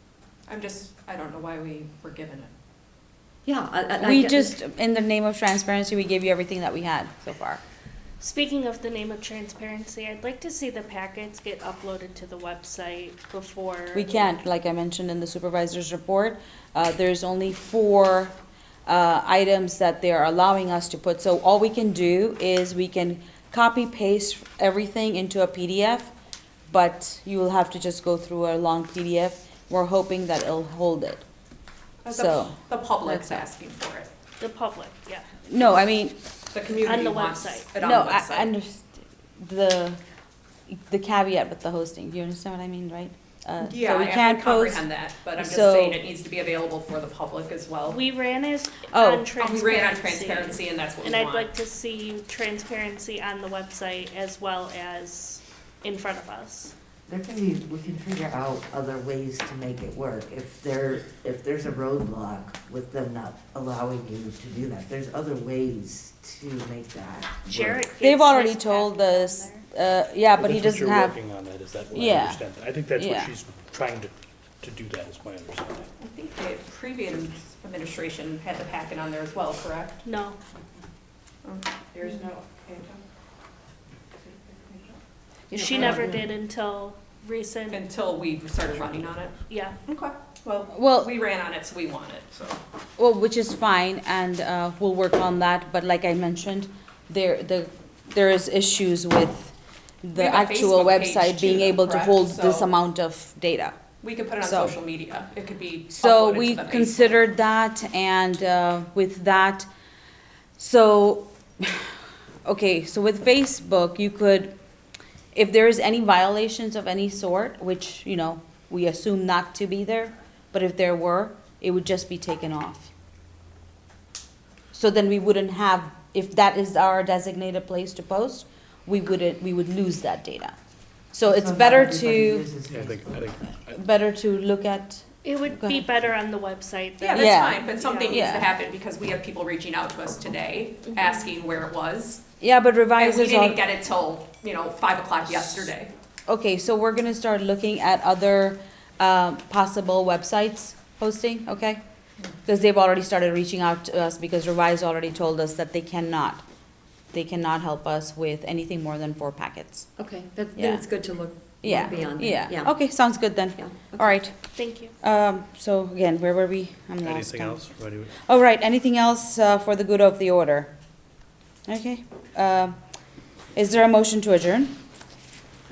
I'm just, I don't know why we were given it. Yeah. I- I- I We get- just, in the name of transparency, we gave you everything that we had so far. Speaking of the name of transparency, I'd like to see the packets get uploaded to the website before. We can't, like I mentioned in the supervisor's report, uh, there's only four, uh, items that they're allowing us to put. So all we can do is we can copy paste everything into a PDF, but you will have to just go through a long PDF. We're hoping that it'll hold it. The- So, The public's that's- asking for it. The public, yeah. No, I mean, The community the wants website. it on no, the I, I website. understand, the, the caveat with the hosting, do you understand what I mean, right? Uh, so Yeah, we I- I can't post- comprehend that, but I'm just so- saying it needs to be available for the public as well. We ran as Oh. on Oh, We transparency. ran on transparency and that's what we And I'd like want. to see transparency on the website as well as in front of us. There can be, we can figure out other ways to make it work. If there, if there's a roadblock with them not allowing you to do that, there's other ways to make that work. Jared gets They've already his told packet on us, there. uh, yeah, but Well, he that's what doesn't have. You're working on that, is that what I Yeah. understand? that. I think that's what Yeah. she's trying to, to do that, is my understanding. I think the previous administration had the packet on there as well, correct? No, Mm-hmm. There's no. you know, she I never don't know. did until recent, Until we started running on it. yeah. Okay, well, Well, we ran on it, so we want it, so. well, which is fine, and uh, we'll work on that. But like I mentioned, there the there is issues with the have a actual Facebook page website being too, able to correct? hold this So- amount of data. We could put it on So- social media. It could be So uploaded to we the Facebook. considered that, and uh, with that, so, okay, so with Facebook, you could, if there is any violations of any sort, which, you know, we assume not to be there, but if there were, it would just be taken off. So then we wouldn't have, if that is our designated place to post, we wouldn't, we would lose that data. So it's not better everybody to, uses Yeah, I think, I Facebook. think, I- better to look at, It would Go be ahead. better on the website Yeah, than Yeah. that's fine, but something needs to Yeah. happen because we have people reaching out to us today, asking where it was. yeah, but And revisers we are. didn't get it till, you know, five o'clock yesterday. Okay, so we're gonna start looking at other uh, possible websites hosting, okay? Because they've already started reaching out to us because Revise already told us that they cannot, they cannot help us with anything more than four packets. Okay, that- then Yeah. it's good to look Yeah, look beyond that. yeah. Okay, sounds good then. Yeah. All right, Thank you. um, so again, where were we? I'm lost anything now. else? Ready? All right, anything else uh, for the good of the order? Okay, um, is there a motion to adjourn?